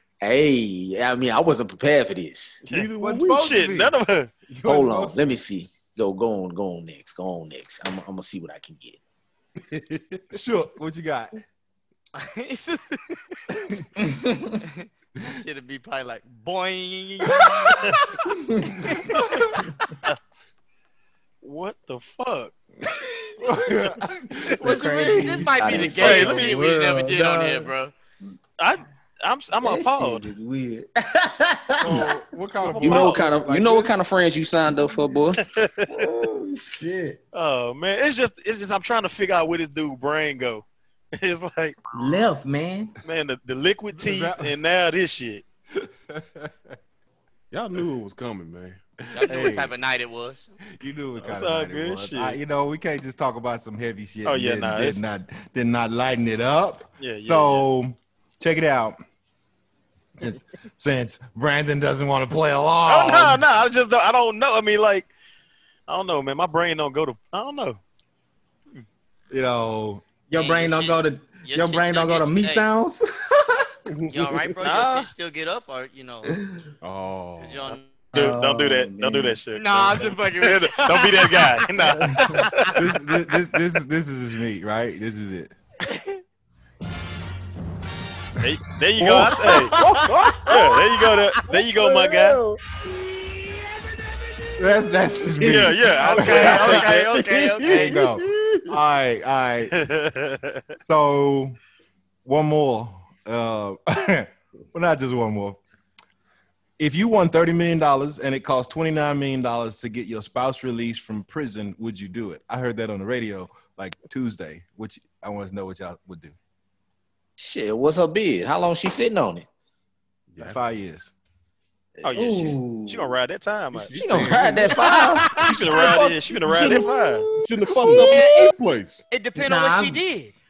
be. Hey, I mean, I wasn't prepared for this. Neither What's were we. supposed to Shit, be? none of us. You Hold ain't on, supposed to- let me see. Go, go on, go on next, go on next. I'm, I'm gonna see what I can get. Sure, what you got? Should be probably like boing. What the fuck? what you crazy. mean? This might be Hey, the game let me- shit we never did on Nah. here, bro. I I'm I'm oh. appalled. It's weird. So, what kind of You know what bullshit? kind of you Like know what this? kind of friends you signed up for, boy. oh shit! Oh man, it's just it's just I'm trying to figure out where this dude brain go. It's like Left man. man, the, the liquid teeth That- and now this shit. Y'all knew it was coming, man. Y'all knew Hey. what type of night it was. You knew what kind That's of all night it good was. shit. I- you know, we can't just talk about some heavy shit. Oh, and yeah, then- nah, did it's- not did not lighten it up. Yeah, yeah. so check it out. Since since Brandon doesn't want to play yeah. along, Oh no, no, I just don't I don't know. I mean like I don't know, man. My brain don't go to I don't know. you know, Your Hey, brain your don't go to your shit brain still don't go to get- me hey, sounds. You all right, bro? Nah. Your shit still get up, or you know? 'cause Oh. you on- Dude, don't do Oh, that. Don't do man. that shit. Nah, I'm don't just fucking. don't with be you. that guy. Nah. this, this this this is this is me, right? This is it. There, there you go. I tell you. Yeah, there you go. There, there you go, my guy. That's that's just me. Yeah, yeah. I- Okay, I'll take okay, that. okay, There okay. you go. All right, all right. So one more. Uh, well, not just one more. If you won thirty million dollars and it cost twenty nine million dollars to get your spouse released from prison, would you do it? I heard that on the radio like Tuesday, which I want to know what y'all would do. Shit, what's her bid? How long she sitting on it? Yeah. Five years. oh yeah, she's, Ooh. she gonna ride that time. out. She gonna ride that file. She gonna ride it. She gonna ride that five. Shouldn't have fucked up in the first place. It depends Nah, on what she I'm- did.